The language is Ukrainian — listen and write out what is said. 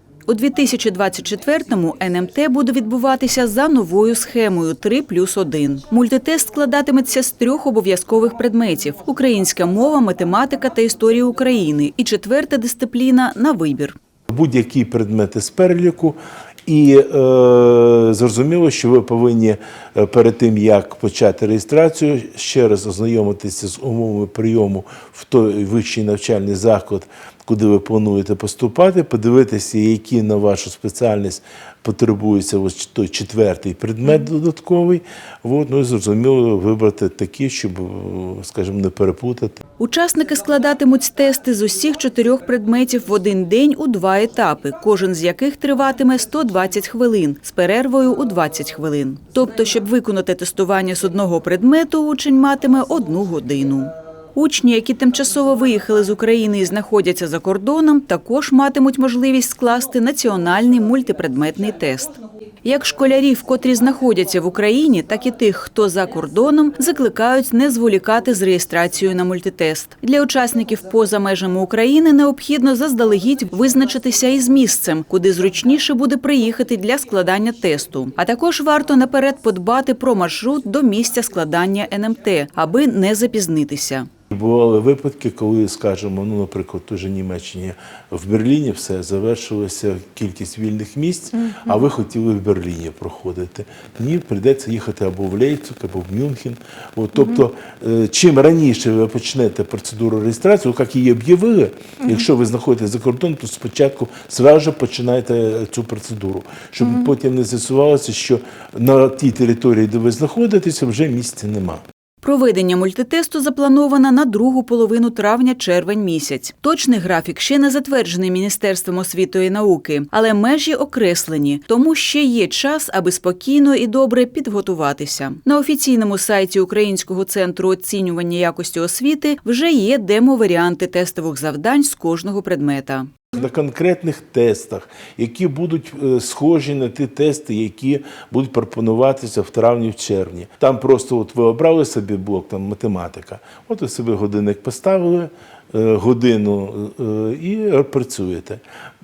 У 2024-му НМТ буде відбуватися за новою схемою 3 плюс 1. Мультитест складатиметься з трьох обов'язкових предметів – українська мова, математика та історія України. І четверта дисципліна – на вибір. будь-які предмети з переліку. І е, зрозуміло, що ви повинні е, перед тим, як почати реєстрацію, ще раз ознайомитися з умовами прийому в той вищий навчальний заклад, куди ви плануєте поступати, подивитися, які на вашу спеціальність потребується ось той четвертий предмет додатковий. От, ну і зрозуміло, вибрати такі, щоб, скажімо, не переплутати. Учасники складатимуть тести з усіх чотирьох предметів в один день у два етапи, кожен з яких триватиме 120 хвилин з перервою у 20 хвилин. Тобто, щоб виконати тестування з одного предмету, учень матиме одну годину. Учні, які тимчасово виїхали з України і знаходяться за кордоном, також матимуть можливість скласти національний мультипредметний тест. Як школярів, котрі знаходяться в Україні, так і тих, хто за кордоном, закликають не зволікати з реєстрацією на мультитест. Для учасників поза межами України необхідно заздалегідь визначитися із місцем, куди зручніше буде приїхати для складання тесту. А також варто наперед подбати про маршрут до місця складання НМТ, аби не запізнитися. Бували випадки, коли, скажімо, ну, наприклад, в той же Німеччині в Берліні все завершилася кількість вільних місць, а ви хотіли в Берліні проходити. Ні, прийдеться їхати або в Лейпциг, або в Мюнхен. От, тобто, е, чим раніше ви почнете процедуру реєстрації, як її об'явили, якщо ви знаходитесь за кордоном, то спочатку зразу же починайте цю процедуру, щоб потім не з'ясувалося, що на тій території, де ви знаходитеся, вже місця нема. Проведення мультитесту заплановано на другу половину травня-червень місяць. Точний графік ще не затверджений Міністерством освіти і науки, але межі окреслені, тому ще є час, аби спокійно і добре підготуватися. На офіційному сайті Українського центру оцінювання якості освіти вже є демо-варіанти тестових завдань з кожного предмета. На конкретних тестах, які будуть е, схожі на ті тести, які будуть пропонуватися в травні, в червні. Там просто от ви обрали собі блок, там математика. От ви собі годинник поставили, е, годину е, і працюєте.